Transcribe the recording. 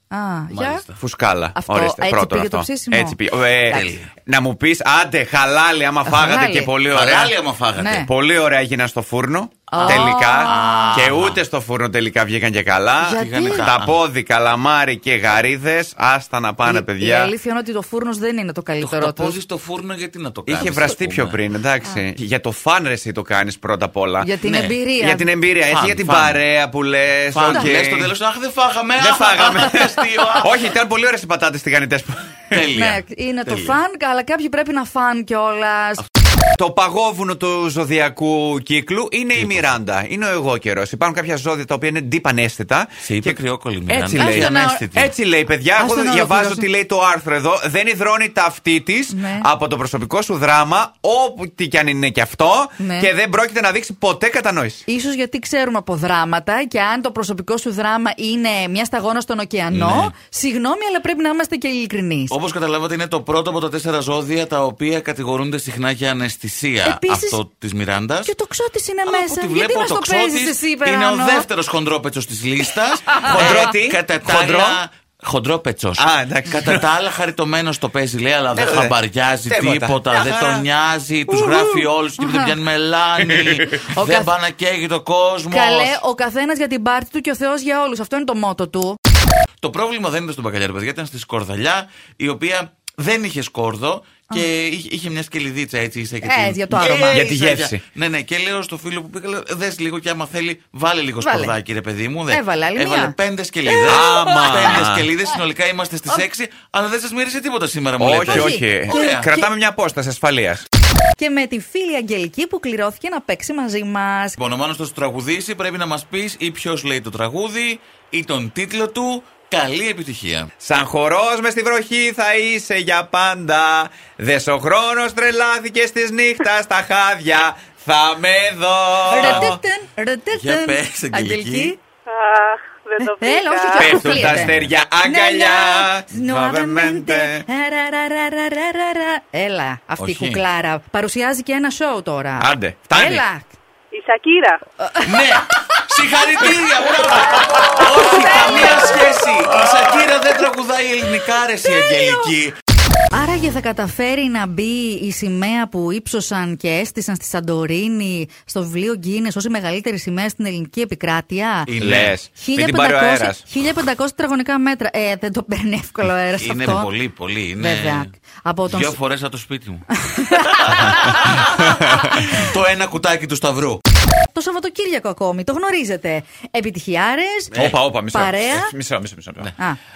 Α, για. Μάλιστα. Φουσκάλα. Αυτό, Ορίστε, έτσι πρώτον πήγε αυτό. το ψήσιμο. Έτσι πήγε. Ε, Εντάξει. να μου πει, άντε, χαλάλι άμα φάγατε Χαλάλι. και πολύ ωραία. Ε. Παράλληλα, άμα φάγατε. Ναι. Πολύ ωραία έγιναν στο φούρνο Α. τελικά. Και ούτε στο φούρνο τελικά βγήκαν και καλά. Γιατί? Βγήκανε Τα πόδι, καλαμάρι και γαρίδε. Άστα να πάνε, Η- παιδιά. Η Ε, αλήθεια είναι ότι το φούρνο δεν είναι το Το καλύτερό του. χταπώζει στο φούρνο, γιατί να το κάνει. Είχε βραστεί πιο πριν, εντάξει. Για το φαν ρε, εσύ το κάνει πρώτα απ' όλα. Για την Ναι. εμπειρία. Για την εμπειρία, Φαν, έτσι για την φαν. παρέα που λε. Φάνηκε. Λε στο τέλο, Αχ, δεν φάγαμε. Δεν αχ, φάγαμε. αχ, αστείο, αχ». Όχι, ήταν πολύ ωραίε οι πατάτε τηγανιτέ. Ναι, Τέλεια. είναι το Τέλεια. φαν, αλλά κάποιοι πρέπει να φαν κιόλα. Το παγόβουνο του ζωδιακού κύκλου είναι η Μιράντα. Είναι ο εγώ καιρό. Υπάρχουν κάποια ζώδια τα οποία είναι ντυπανέστητα. Σε είπε κρυόκολλη Μιράντα. Έτσι Ας λέει. τον να- Έτσι λέει, παιδιά. Ας Εγώ τον να διαβάζω ολοκληρώσει. τι λέει το άρθρο εδώ. Δεν υδρώνει τα αυτή τη Ναι. από το προσωπικό σου δράμα, όπου τι κι αν είναι κι αυτό, Ναι. και δεν πρόκειται να δείξει ποτέ κατανόηση. Ίσως γιατί ξέρουμε από δράματα και αν το προσωπικό σου δράμα είναι μια σταγόνα στον ωκεανό, Ναι. συγγνώμη, αλλά πρέπει να είμαστε και ειλικρινεί. Όπω καταλάβατε, είναι το πρώτο από τα τέσσερα ζώδια τα οποία κατηγορούνται συχνά για αναισθησία. Επίσης, Αυτό τη Μιράντα. Και το ξώτης είναι Αλλά από μέσα. ό,τι Γιατί βλέπω, μας το το, παίζεις Ξώτης εσύ, Είναι ο Περάνο? δεύτερο χοντρόπετσο τη λίστα. Χοντρό τι? Ε, Κατά τα Χοντρό? άλλα. Χοντρόπετσο. Α, εντάξει. Κατά τα άλλα, χαριτωμένο το παίζει, λέει, αλλά δεν Ε, χαμπαριάζει τίποτα. τίποτα. Μια Δεν χαρά. τον νοιάζει. Του γράφει όλου και δεν πιάνει μελάνι. Ο καθ- Δεν πάει να καίγει το κόσμο. Καλέ, ο καθένα για την πάρτη του και ο Θεό για όλου. Αυτό είναι το μότο του. Το πρόβλημα δεν ήταν στον μπακαλιάρο, παιδιά, ήταν στη σκορδαλιά, η οποία δεν είχε σκόρδο και είχε, είχε μια σκελιδίτσα έτσι ίσα και Ε, την- για το άρωμα. Ε, Για τη ίσα- γεύση. Ναι, ναι, και λέω στο φίλο που πήγα, λέω, δες λίγο και άμα θέλει, βάλε λίγο Βάλε. σκορδάκι, ρε παιδί μου. Δε. Έβαλε άλλη μία. Ε, πέντε σκελίδε. Άμα. Πέντε σκελίδε, συνολικά είμαστε στι έξι, αλλά δεν σα μύρισε τίποτα σήμερα, μου Όχι, λέτε. Όχι. όχι. Και- Ωραία. Κρατάμε μια απόσταση ασφαλεία. Και με τη φίλη Αγγελική που κληρώθηκε να παίξει μαζί μα. Λοιπόν, ο Μάνος θα σου τραγουδήσει, πρέπει να μα πει ή ποιο λέει το τραγούδι ή τον τίτλο του. Καλή επιτυχία. Σαν χορό με στη βροχή θα είσαι για πάντα. Δε ο χρόνο τρελάθηκε τη νύχτα στα χάδια. Θα με δω. Ρωτήτεν, Για ρωτήτεν. πες, Αγγελική. Αχ, δεν το βρήκα. Έλα, όχι, και αυτό Πέφτουν κουκλείεται. τα αστέρια αγκαλιά. Βαβεμέντε. Έλα, αυτή η Όχι. κουκλάρα. Παρουσιάζει και ένα σοου τώρα. Άντε, φτάνει. Έλα. Η Σακύρα. Ναι! Συγχαρητήρια, μπράβο! Όχι, καμία σχέση! Η Σακύρα δεν τραγουδάει ελληνικά, ρε η Αγγελική. Άραγε θα καταφέρει να μπει η σημαία που ύψωσαν και έστησαν στη Σαντορίνη στο βιβλίο Γκίνες ως η μεγαλύτερη σημαία στην ελληνική επικράτεια. Είναι. Λε. Ε, Μην την πάρει ο 1500, αέρα. 1500 τετραγωνικά μέτρα. Ε, δεν το παίρνει εύκολο αέρα αυτό. Είναι πολύ, πολύ. ναι. Είναι... Βέβαια. Από τον... Δύο φορέ από το σπίτι μου. το ένα κουτάκι του Σταυρού. Το Σαββατοκύριακο ακόμη, το γνωρίζετε. Επιτυχιάρες, Όπα, όπα, μισό. Ε, παρέα. Μισό, μισό, μισό. Α, Ναι.